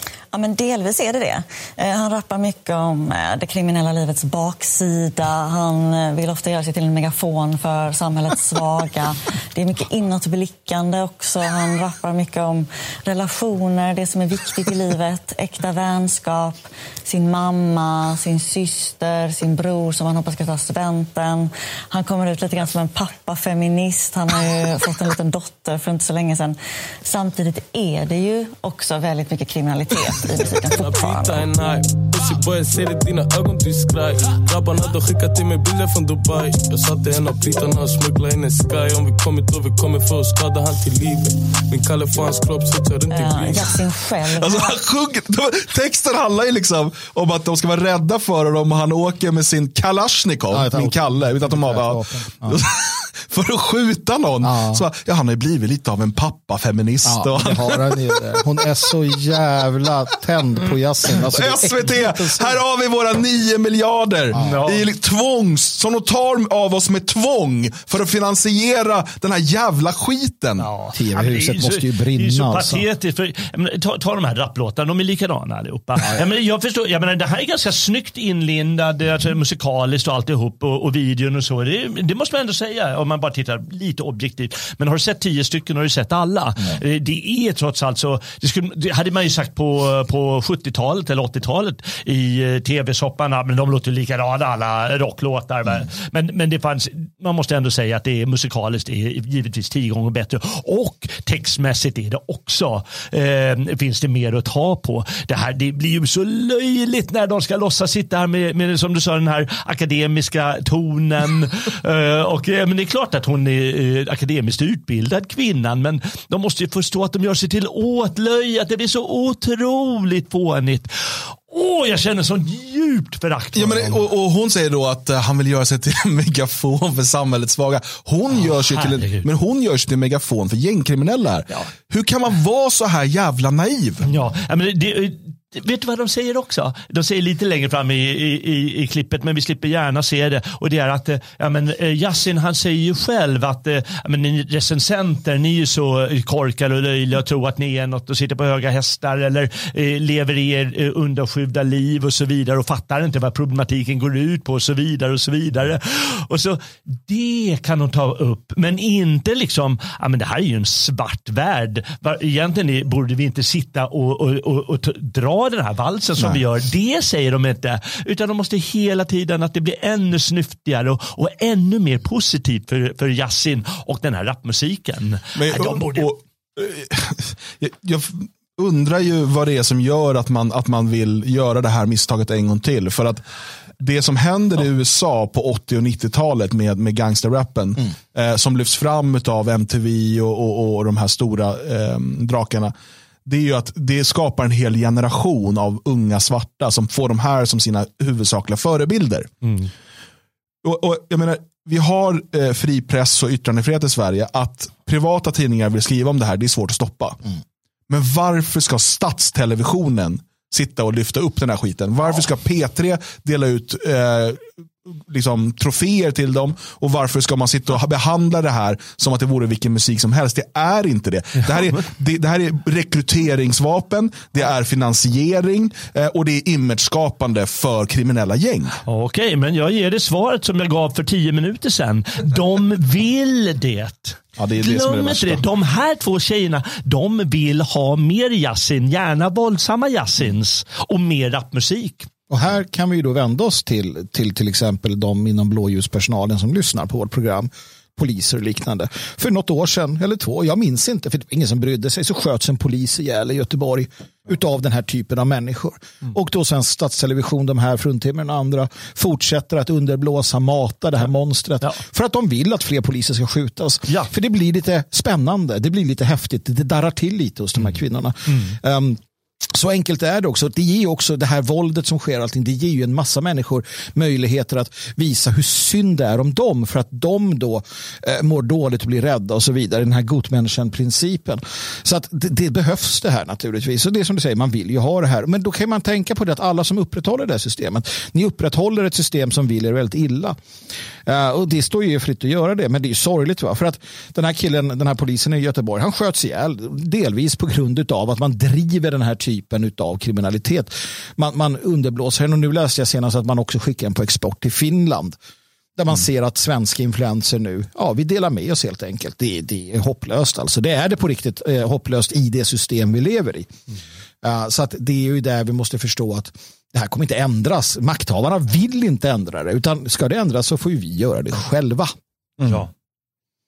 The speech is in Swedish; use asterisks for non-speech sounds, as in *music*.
Ja, men delvis är det det. Eh, han rappar mycket om eh, det kriminella livets baksida. Han eh, vill ofta göra sig till en megafon för samhällets svaga. Det är mycket inåtblickande också. Han rappar mycket om relationer, det som är viktigt i livet. Äkta vänskap, sin mamma, sin syster, sin bror som han hoppas ska ta studenten. Han kommer ut lite grann som en pappafeminist. Han har ju fått en liten dotter för inte så länge sedan. Samtidigt är det ju också väldigt mycket kriminalitet i musiken fortfarande. en hype Pussy ser i dina ögon du skraj Grabbarna de skickar till mig bilder från Dubai Jag satte en av plitarna och smugglade in en sky Om vi kommer då vi kommer för att skada han till livet Min kalle får hans kropp så tar runt i Ja, Yasin själv. Alltså, han sjunger, texten handlar ju liksom om att de ska vara rädda för honom och han åker med sin Kalashnikov, Ja, min Kalle, ett automat. Ja. vapen. Ja. *laughs* för att skjuta någon. Ja. Så, ja, han har ju blivit lite av en pappafeminist. Ja, och det han, har han ju. Hon är så jävla tänd på Yasin. Alltså, *laughs* SVT, här har vi våra nio miljarder. Ja. I tvångs, som de tar av oss med tvång för att finansiera den här jävla skiten. TV-huset Ja, det är måste ju så- Det är så brinna, alltså. patetiskt. För, menar, ta, ta de här rapplåtarna, de är likadana allihopa. Jag, menar, jag förstår, jag menar, det här är ganska snyggt inlindad, alltså, musikaliskt och alltihop och, och videon och så. Det, det måste man ändå säga om man bara tittar lite objektivt. Men har du sett tio stycken har du sett alla. Eh, Det är trots allt så, det, skulle, det hade man ju sagt på, på 70-talet eller 80-talet i eh, tv-sopparna, men de låter likadana alla rocklåtar. va. Men, men det fanns, man måste ändå säga att det är musikaliskt är givetvis tio gånger bättre. Och textmässigt är det också, eh, finns det mer att ta på. Det här det blir ju så löjligt när de ska låtsas sitta här med, med som du sa, den här akademiska tonen. *laughs* eh, och, eh, men det är klart att hon är eh, akademiskt utbildad kvinnan, men de måste ju förstå att de gör sig till åtlöje, att det blir så otroligt fånigt. Åh, jag känner sånt djupt förakt för Ja, men, och, och hon säger då att eh, han vill göra sig till en *laughs* megafon för samhälets svaga. Hon gör sig till en, men hon gör sig till en megafon för gängkriminella. här. Hur kan man vara så här jävla naiv? Ja, ja, men det, det, vet du vad de säger också? De säger lite längre fram i, i, i, i klippet, men vi slipper gärna se det. Och det är att eh, ja, men, eh, Yasin han säger ju själv att eh, ja, men, ni recensenter, ni är ju så korkade och löjliga och tror att ni är något och sitter på höga hästar eller eh, lever i er eh, undanskymda liv och så vidare och fattar inte vad problematiken går ut på och så vidare och så vidare. Och så det kan de ta upp, men inte liksom, ja men det här är ju en svart värld. Egentligen borde vi inte sitta och, och, och, och dra den här valsen som vi gör. Det säger de inte, utan de måste hela tiden att det blir ännu snyftigare och, och ännu mer positivt för, för Yasin och den här rapmusiken. Men, Nej, de och, borde- och, eh, jag, *laughs* jag undrar ju vad det är som gör att man, att man vill göra det här misstaget en gång till. För att det som händer i USA på 80 och 90-talet med, med gangsterrappen eh, som lyfts fram av MTV och, och, och de här stora eh, drakarna. Det är ju att det skapar en hel generation av unga svarta som får de här som sina huvudsakliga förebilder. Och, och, jag menar, vi har eh, fri press och yttrandefrihet i Sverige. Att privata tidningar vill skriva om det här, det är svårt att stoppa. Men varför ska statstelevisionen sitta och lyfta upp den här skiten? Varför ska P3 dela ut eh, liksom, troféer till dem? Och varför ska man sitta och behandla det här som att det vore vilken musik som helst? Det är inte det. Det här är, det, det här är rekryteringsvapen, det är finansiering eh, och det är imageskapande för kriminella gäng. Okej, men jag ger det svaret som jag gav för tio minuter sedan. De vill det. Ja, det Glöm inte det. De här två tjejerna, de vill ha mer Yasin, gärna våldsamma Yasins och mer rapmusik. Och här kan vi ju då vända oss till till, till exempel de inom blåljuspersonalen som lyssnar på vårt program. Poliser och liknande. För något år sedan, eller två, jag minns inte, för det var ingen som brydde sig, så sköts en polis ihjäl i Göteborg utav den här typen av människor. Och då sen Statstelevision, de här fruntimmerna och andra fortsätter att underblåsa, mata det här monstret. Ja. För att de vill att fler poliser ska skjutas. Ja. För det blir lite spännande, det blir lite häftigt, det darrar till lite hos de här kvinnorna. Um, så enkelt är det också. Det ger också det här våldet som sker, allting, det ger ju en massa människor möjligheter att visa hur synd det är om dem för att de då eh, mår dåligt och blir rädda och så vidare. Den här gotmänniskan-principen. Så att det, det behövs det här naturligtvis. Och det är som du säger, man vill ju ha det här. Men då kan man tänka på det att alla som upprätthåller det här systemet, ni upprätthåller ett system som vill er väldigt illa. Eh, och det står ju er fritt att göra det, men det är ju sorgligt. Va? För att den här killen, den här polisen i Göteborg, han sköts ihjäl delvis på grund av att man driver den här typen typen av kriminalitet. Man, man underblåser den och nu läste jag senast att man också skickar den på export till Finland. Där man ser att svenska influenser nu, ja vi delar med oss helt enkelt. Det, det är hopplöst alltså. Det är det på riktigt eh, hopplöst i det system vi lever i. Uh, så att det är ju där vi måste förstå att det här kommer inte ändras. Makthavarna vill inte ändra det, utan ska det ändras så får vi göra det själva. Ja.